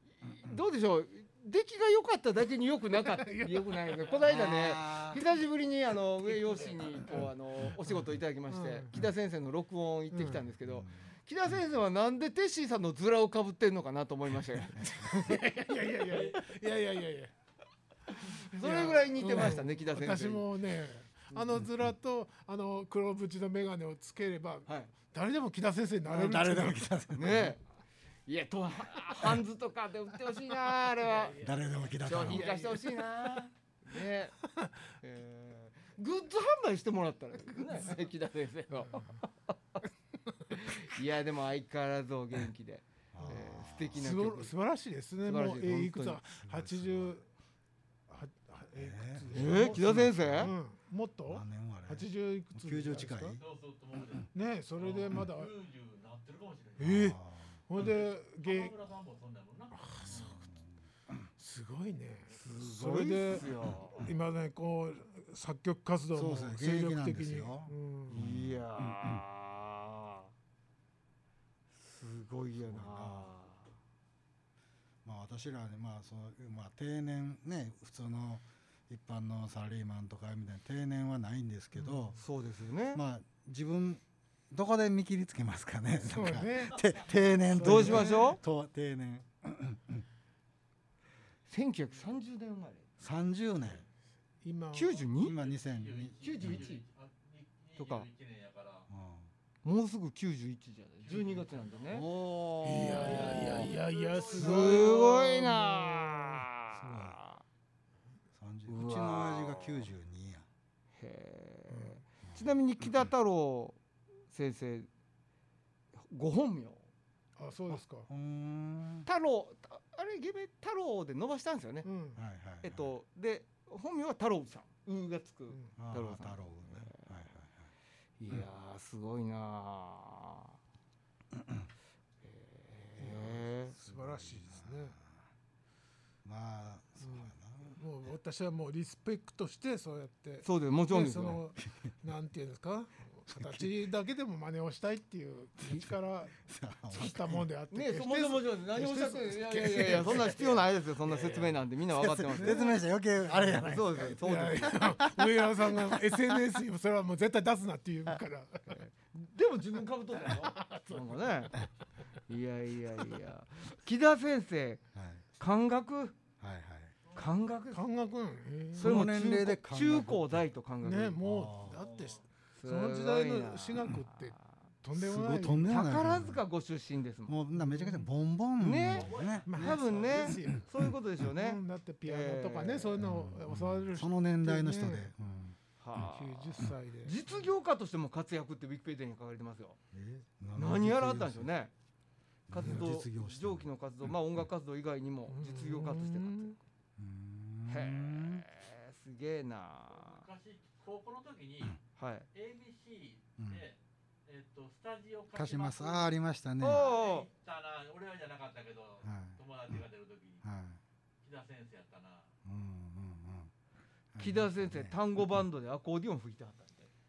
どうでしょう出来が良かっただけによくなか った良くないよねこの間ねあー久しぶりにあの上陽子にこうあのお仕事いただきまして、うん木田先生の録音行ってきたんですけど、うん木田先生はなんでテッシーさんのズラをかぶってんのかなと思いましたよいやいやいやいやいやいやいやいやそれぐらい似てましたねうん木田先生私もねあのズラとあの黒縁の眼鏡をつければはい誰でも木田先生になれる誰でも来た。ねえいやとハンズとかで売ってほしいなあれは誰でも来た。商品化してほしいなねええーグッズ販売してもらったらいいですね木田先生をいやでも相変わらずお元気で、えー素敵なすご曲素晴らしいですね素晴らもしういえーいくつ本だ八十ははえーいくつでしょうえー木田先生うんもっと何年はあれ。八十いくつ九十近い。そうそうと思うでねそれでまだ90なってるかもしれえないーほんで川げ村さんもそんなもんなすごいねすそごれいでですよ今ねこう作曲活動もそうですね精現役力なん的ですにようんいやーすごいよなまあ私らねまあそのまあ定年ね普通の一般のサラリーマンとかみたいな定年はないんですけど、そうですよね、まあ自分どこで見切りつけますかね。そうなんか。ねて定年といどうしましょと定年う1930年生まれ三十年。今 92? 今二千二。 91とか21年やからもうすぐ91じゃない12月なんでねおお。いやいやいやいやいやすすごいごいなあ三十。うわーうちの親父が九十二や。へえちなみに木田太郎先生ご本名あそうですか。うーん太郎ああれゲベ太郎で伸ばしたんですよね、うん。はいはいはいえっとで本名は太郎さん「う」がつく、うんあー太郎さん太郎ねはいはいいやーすごいなあ、え素晴らしいですね。まあそうやもう私はもうリスペクトしてそうやってー、。そうですもちろんでねすそよ、のなんていうんですか。形だけでも真似をしたいっていう気からな 来たもんであって。ねえ、もちろん、もちろん、何もしたくない、いやいやいやいや、そんな必要ないですよ、そんな説明なんて、みんな分かってます。説明して余計あれやないそうです、そういやでいす。や上原さんが SNS にもそれはもう絶対出すなって言うからでも、自分かぶとったよ。なんかね。いやいやいや、木田先生、はい感覚、はいはい感覚。感覚ねそれもこの中年齢で高感覚中高大と感覚。ねもうあだってすそごいなの時代の私学ってとんでもなすごいいとんでもない宝塚ご出身ですもん。もうなめちゃくちゃボンボンねねまあ多分ねそうですよそういうことですよねう。んだってピアノとかね、えーそういうのを教わる人その年代の人で、ねうんはあ90歳で実業家としても活躍ってウィキペディアに書かれてますよ。え何やらあったんでしょうね。何活を動実業して上記の活動、まあ音楽活動以外にも実業家として活躍。うーんへえ、すげえな。昔高校の時にはい。 ABC うんで、えっとスタジオ貸しますあーありましたねおは行ったな俺らじゃなかったけど、い友達が出る時にはい木田先生やったなうんうんうん木田先生、ね単語バンドでアコーディオン吹いてはったんで。